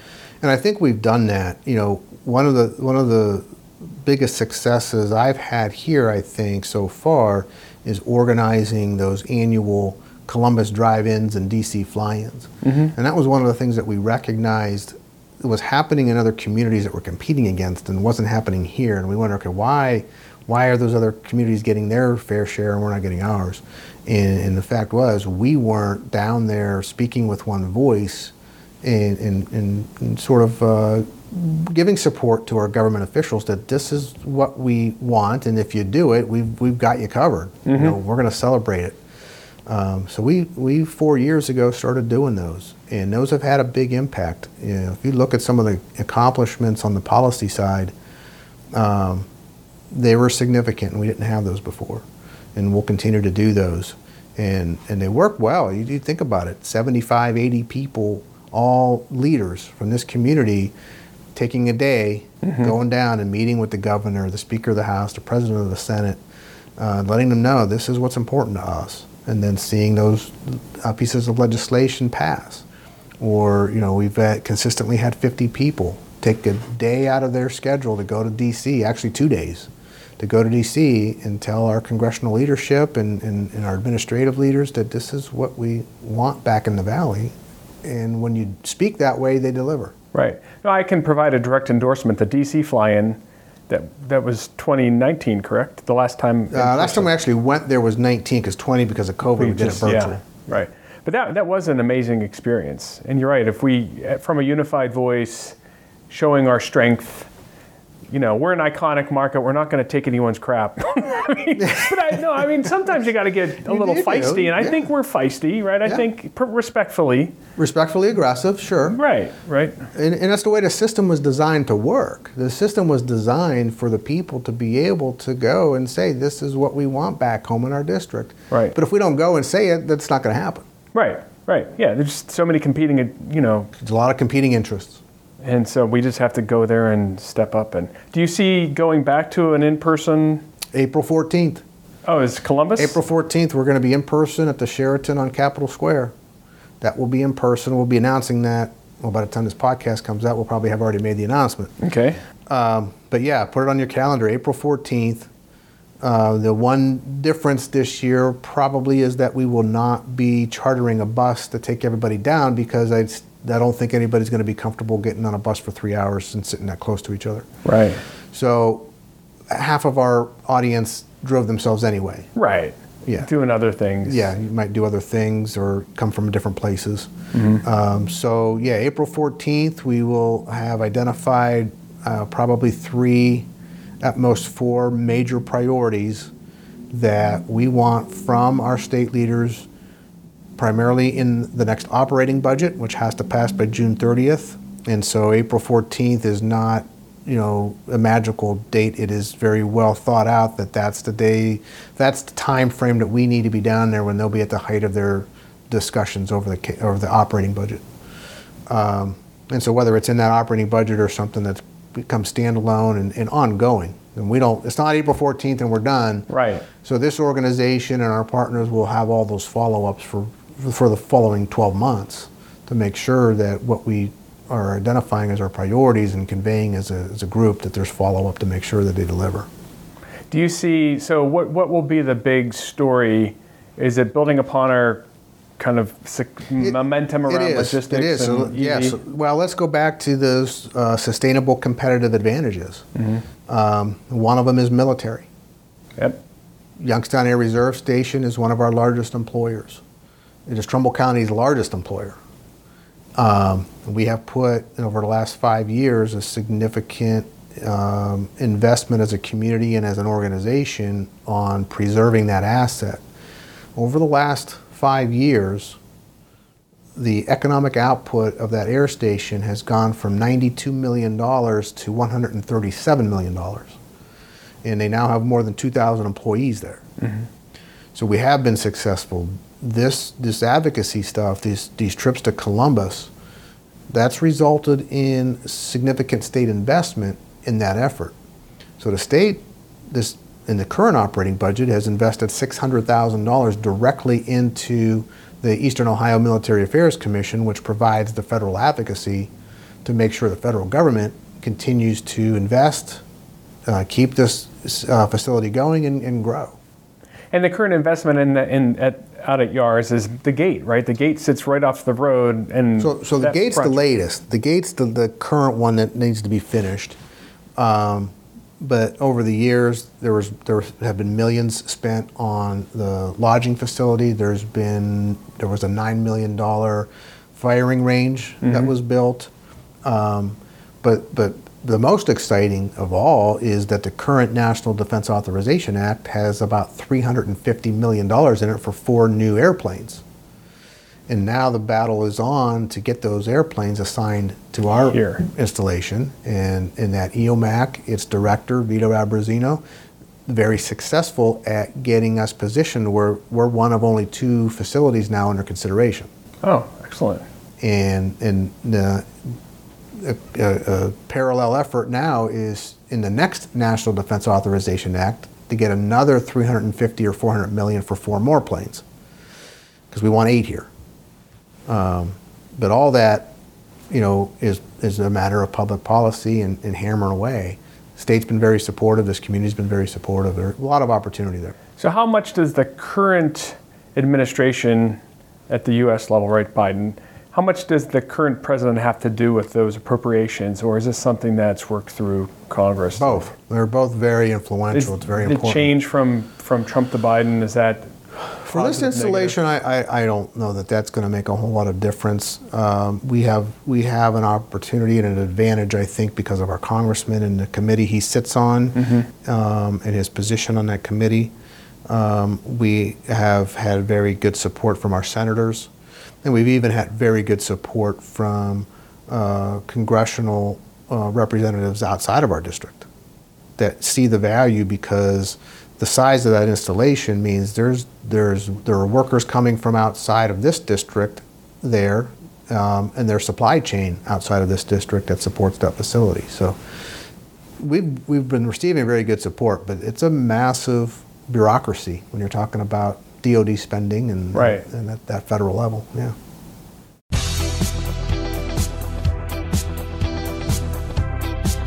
and I think we've done that. You know, one of the one of the biggest successes I've had here, I think, so far, is organizing those annual Columbus drive-ins and DC fly-ins, mm-hmm. and that was one of the things that we recognized was happening in other communities that we're competing against and wasn't happening here, and we wondered, okay, why? Why are those other communities getting their fair share and we're not getting ours? And, and the fact was, we weren't down there speaking with one voice and, and, and sort of uh, giving support to our government officials that this is what we want, and if you do it, we've, we've got you covered. Mm-hmm. You know, we're going to celebrate it. Um, so we, we four years ago started doing those, and those have had a big impact. You know, if you look at some of the accomplishments on the policy side, um, they were significant, and we didn't have those before, and we'll continue to do those. And, and they work well. You, you think about it 75, 80 people all leaders from this community taking a day, mm-hmm. going down and meeting with the governor, the Speaker of the House, the President of the Senate, uh, letting them know this is what's important to us, and then seeing those uh, pieces of legislation pass. Or, you know, we've consistently had 50 people take a day out of their schedule to go to D.C., actually two days, to go to D.C. and tell our congressional leadership and, and, and our administrative leaders that this is what we want back in the Valley and when you speak that way, they deliver. Right. No, I can provide a direct endorsement. The DC fly-in, that that was 2019, correct? The last time. Uh, last time we actually went there was 19, because 20 because of COVID we, we did just, it virtual. Yeah, right. But that that was an amazing experience. And you're right. If we, from a unified voice, showing our strength you know, we're an iconic market. We're not going to take anyone's crap. I mean, but I no, I mean, sometimes you got to get a you little feisty, do. and I yeah. think we're feisty, right? I yeah. think respectfully, respectfully aggressive, sure. Right, right. And, and that's the way the system was designed to work. The system was designed for the people to be able to go and say, "This is what we want back home in our district." Right. But if we don't go and say it, that's not going to happen. Right. Right. Yeah. There's just so many competing, you know. There's a lot of competing interests and so we just have to go there and step up. And do you see going back to an in-person? April 14th. Oh, is Columbus? April 14th. We're going to be in person at the Sheraton on Capitol Square. That will be in person. We'll be announcing that. Well, by the time this podcast comes out, we'll probably have already made the announcement. Okay. Um, but yeah, put it on your calendar. April 14th. Uh, the one difference this year probably is that we will not be chartering a bus to take everybody down because I I don't think anybody's going to be comfortable getting on a bus for three hours and sitting that close to each other. Right. So half of our audience drove themselves anyway. Right. Yeah. Doing other things. Yeah, you might do other things or come from different places. Mm-hmm. Um, so, yeah, April 14th, we will have identified uh, probably three, at most four major priorities that we want from our state leaders primarily in the next operating budget, which has to pass by June 30th. And so April 14th is not, you know, a magical date. It is very well thought out that that's the day, that's the time frame that we need to be down there when they'll be at the height of their discussions over the over the operating budget. Um, and so whether it's in that operating budget or something that's become standalone and, and ongoing, and we don't. It's not April 14th and we're done. Right. So this organization and our partners will have all those follow-ups for for the following 12 months to make sure that what we are identifying as our priorities and conveying as a, as a group that there's follow-up to make sure that they deliver. Do you see, so what, what will be the big story? Is it building upon our kind of it, momentum around it is, logistics? It is. So, yes. Well, let's go back to those uh, sustainable competitive advantages. Mm-hmm. Um, one of them is military. Yep. Youngstown Air Reserve Station is one of our largest employers. It is Trumbull County's largest employer. Um, we have put over the last five years a significant um, investment as a community and as an organization on preserving that asset. over the last five years, the economic output of that air station has gone from $92 million to $137 million. And they now have more than 2,000 employees there. So we have been successful. This, this advocacy stuff, these, these trips to Columbus, that's resulted in significant state investment in that effort. So the state, this in the current operating budget, has invested $600,000 directly into the Eastern Ohio Military Affairs Commission, which provides the federal advocacy to make sure the federal government continues to invest, uh, keep this uh, facility going, and, and grow. And the current investment in, the, in at, out at Yars is the gate, right? The gate sits right off the road, and So, so the gate's the latest. The gate's the, the current one that needs to be finished. Um, but over the years, there was there have been millions spent on the lodging facility. There's been there was a nine million dollar firing range that was built. Um, but but the most exciting of all is that the current National Defense Authorization Act has about 350 million dollars in it for four new airplanes. And now the battle is on to get those airplanes assigned to our Here. installation. And in that EOMAC, its director, Vito Abruzzino, very successful at getting us positioned where we're one of only two facilities now under consideration. Oh, excellent. And, and the, a, a, a parallel effort now is in the next National Defense Authorization Act to get another 350 or 400 million for four more planes because we want eight here. Um, but all that, you know, is, is a matter of public policy and, and hammering away. The State's been very supportive. This community's been very supportive. There's a lot of opportunity there. So, how much does the current administration at the U.S. level, right, Biden, how much does the current president have to do with those appropriations, or is this something that's worked through Congress? Both. They're both very Is influential. it's very the important. change from, from Trump to Biden, is that For this installation, I, I, I don't know that that's going to make a whole lot of difference. Um, we have we have an opportunity and an advantage, I think, because of our congressman and the committee he sits on, um, and his position on that committee. Um, we have had very good support from our senators, and we've even had very good support from uh, congressional uh, representatives outside of our district that see the value because the size of that installation means there's there's there are workers coming from outside of this district there um, and their supply chain outside of this district that supports that facility. So we've we've been receiving very good support but it's a massive bureaucracy when you're talking about DoD spending and Right. and at that federal level yeah